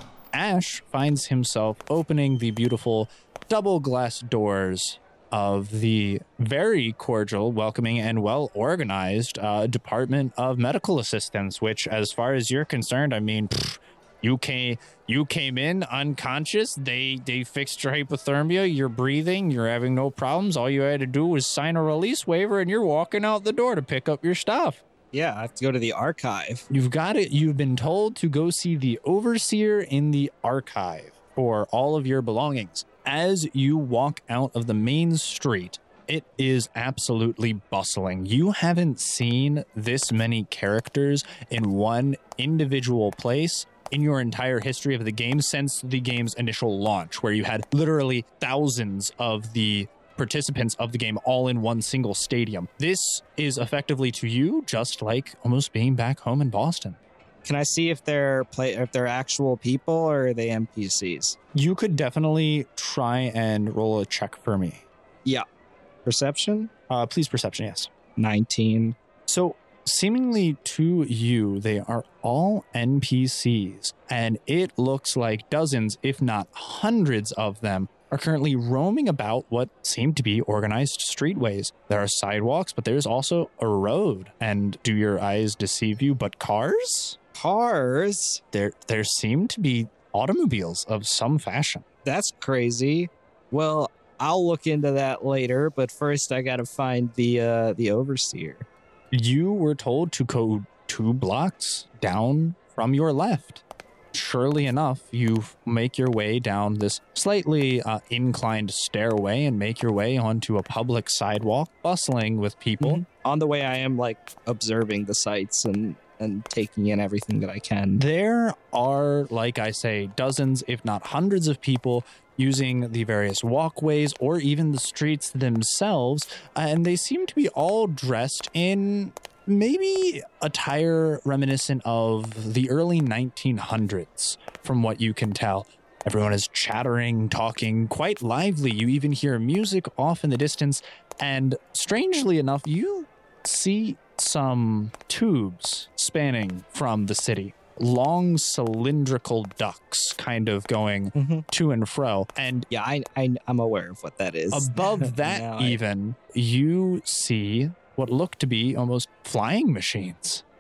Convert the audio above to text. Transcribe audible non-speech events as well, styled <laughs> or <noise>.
Ash finds himself opening the beautiful double glass doors of the very cordial, welcoming, and well organized uh, Department of Medical Assistance, which, as far as you're concerned, I mean, pfft, you came you came in unconscious. They they fixed your hypothermia. You're breathing. You're having no problems. All you had to do was sign a release waiver, and you're walking out the door to pick up your stuff. Yeah, I have to go to the archive. You've got it. You've been told to go see the overseer in the archive for all of your belongings. As you walk out of the main street, it is absolutely bustling. You haven't seen this many characters in one individual place in your entire history of the game since the game's initial launch, where you had literally thousands of the participants of the game all in one single stadium. This is effectively to you just like almost being back home in Boston. Can I see if they're play if they're actual people or are they NPCs? You could definitely try and roll a check for me. Perception Uh, please, perception, yes. nineteen. So, seemingly to you, they are all NPCs, and it looks like dozens, if not hundreds of them, are currently roaming about what seem to be organized streetways. There are sidewalks, but there's also a road. And do your eyes deceive you? But cars? Cars. There, there seem to be automobiles of some fashion. That's crazy. Well, I'll look into that later, but first I gotta find the uh the overseer. You were told to go two blocks down from your left. Surely enough, you make your way down this slightly uh, inclined stairway and make your way onto a public sidewalk, bustling with people. On the way I am like observing the sights and and taking in everything that I can. There are, like I say, dozens, if not hundreds, of people using the various walkways or even the streets themselves, uh, and they seem to be all dressed in maybe attire reminiscent of the early 1900s, from what you can tell. Everyone is chattering, talking quite lively. You even hear music off in the distance, and strangely enough, you see some tubes spanning from the city. Long cylindrical ducts kind of going Mhm. to and fro. And Yeah, I, I I'm aware of what that is. <laughs> above that, Now I- even, you see what look to be almost flying machines.